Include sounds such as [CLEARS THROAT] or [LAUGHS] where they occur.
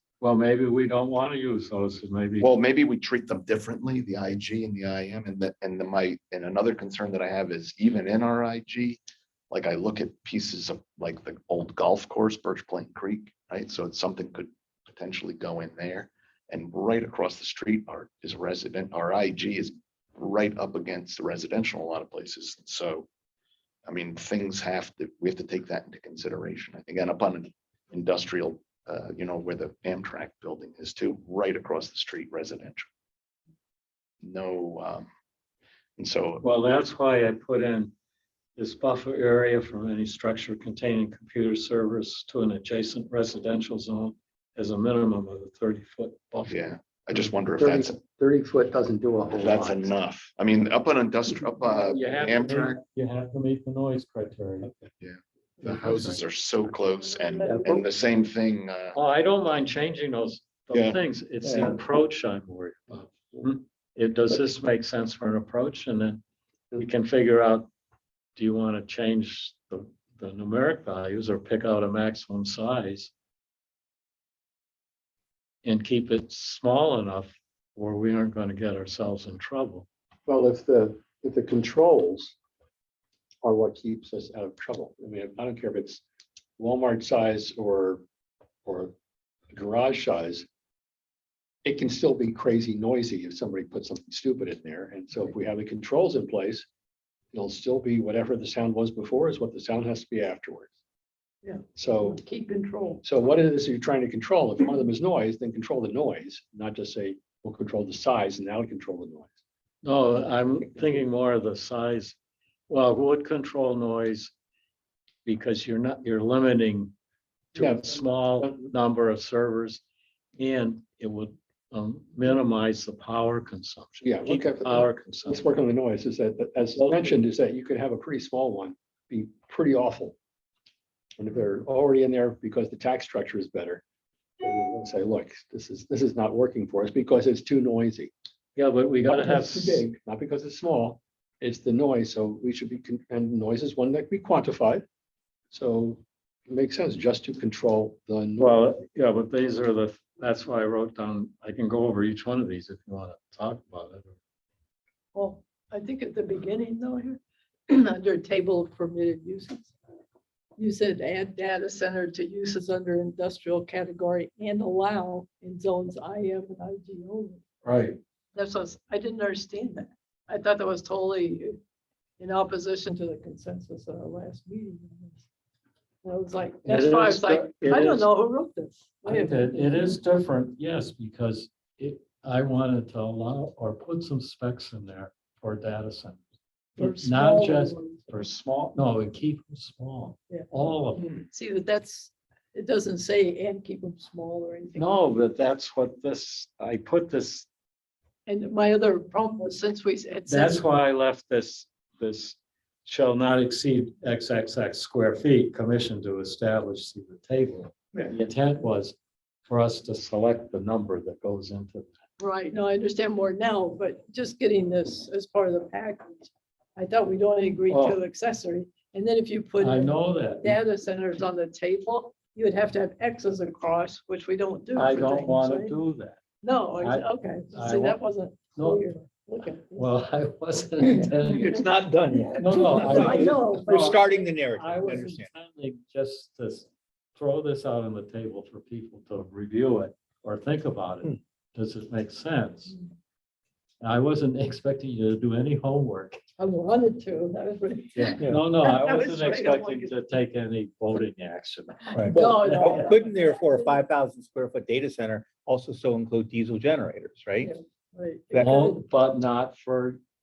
Well, maybe we don't want to use those, and maybe. Well, maybe we treat them differently, the IG and the IM and the, and the my, and another concern that I have is even in our IG. Like I look at pieces of like the old golf course, Birch Plain Creek, right? So it's something could potentially go in there. And right across the street are is resident, our IG is right up against the residential in a lot of places. So. I mean, things have to, we have to take that into consideration. I think and up on an industrial uh, you know, where the Amtrak building is too, right across the street residential. No, um, and so, Well, that's why I put in this buffer area from any structure containing computer servers to an adjacent residential zone as a minimum of a thirty-foot buffer. yeah, I just wonder if that's, Thirty, thirty foot doesn't do a whole if that's lot. enough. I mean, up on industrial, up, uh, You have to meet- Amtrak, you have to meet the noise criteria. the houses are so close and, Yeah. and the same thing, uh, Oh, I don't mind changing those, Yeah. those things. It's the Yeah. approach I'm worried about. It, does this make sense for an approach? And then we can figure out, do you want to change the, the numeric values or pick out a maximum size? And keep it small enough where we aren't going to get ourselves in trouble. Well, if the, if the controls are what keeps us out of trouble, I mean, I don't care if it's Walmart size or, or garage size. It can still be crazy noisy if somebody puts something stupid in there, and so if we have the controls in place, it'll still be whatever the sound was before is what the sound has to be afterwards. Yeah. So, Keep control. so what it is you're trying to control, if one of them is noise, then control the noise, not just say, we'll control the size and now control the noise. No, I'm thinking more of the size. Well, would control noise because you're not, you're limiting to Yeah. a small number of servers and it would um, minimize the power consumption. Yeah, keep okay. the Power Let's consumption. work on the noise, is that, that- as mentioned, is that you could have a pretty small one, be pretty awful. And if they're already in there because the tax structure is better, then we won't say, look, this is, this is not working for us because it's too noisy. Yeah, but we Not gotta have, because it's Too big, not because it's small, it's the noise, so we should be, con- and noise is one that we quantified. So it makes sense just to control the. noise. well, yeah, but these are the, that's why I wrote down, I can go over each one of these if you want to talk about it. Well, I think at the beginning though, here, [CLEARS THROAT] under table of permitted uses, you said add data center to uses under industrial category and allow in zones IM and IG only. Right. That's, what I was- I didn't understand that. I thought that was totally in opposition to the consensus at our last meeting. on this. And I was like, that's why I was like, I don't know who wrote this. I think that it is different, yes, because it, I wanted to allow or put some specs in there for data centers. For It's Not smaller just ones. for small, no, and keep them small, Yeah. all of them. See, that that's, it doesn't say and keep them small or anything. No, but that's what this, I put this, And my other problem was since we had. said- that's why I left this, this shall not exceed XXX square feet, commission to establish see the table. Yeah. The intent was for us to select the number that goes into. Right, no, I understand more now, but just getting this as part of the package. I thought we'd only agree Oh. to accessory, and then if you put I know that. data centers on the table, you would have to have X's across, which we don't do. I for don't things, want to right? do that. No, I- I- okay, I see, wa- that wasn't No. clear. Look at this. Well, [LAUGHS] I wasn't intending, It's not done yet. no, no. [LAUGHS] I know, [LAUGHS] We're but- starting the narrative. I I was understand. intending just to s- throw this out on the table for people to review it or think about it. Hmm. Does it make sense? I wasn't [LAUGHS] expecting you to do any homework. I wanted to, that was really. No, no, I That was wasn't right. [LAUGHS] I don't want expecting to take any voting action. No, no. But Couldn't therefore a five thousand square foot data center also so include diesel generators, right? right. [LAUGHS] That- All- But not for,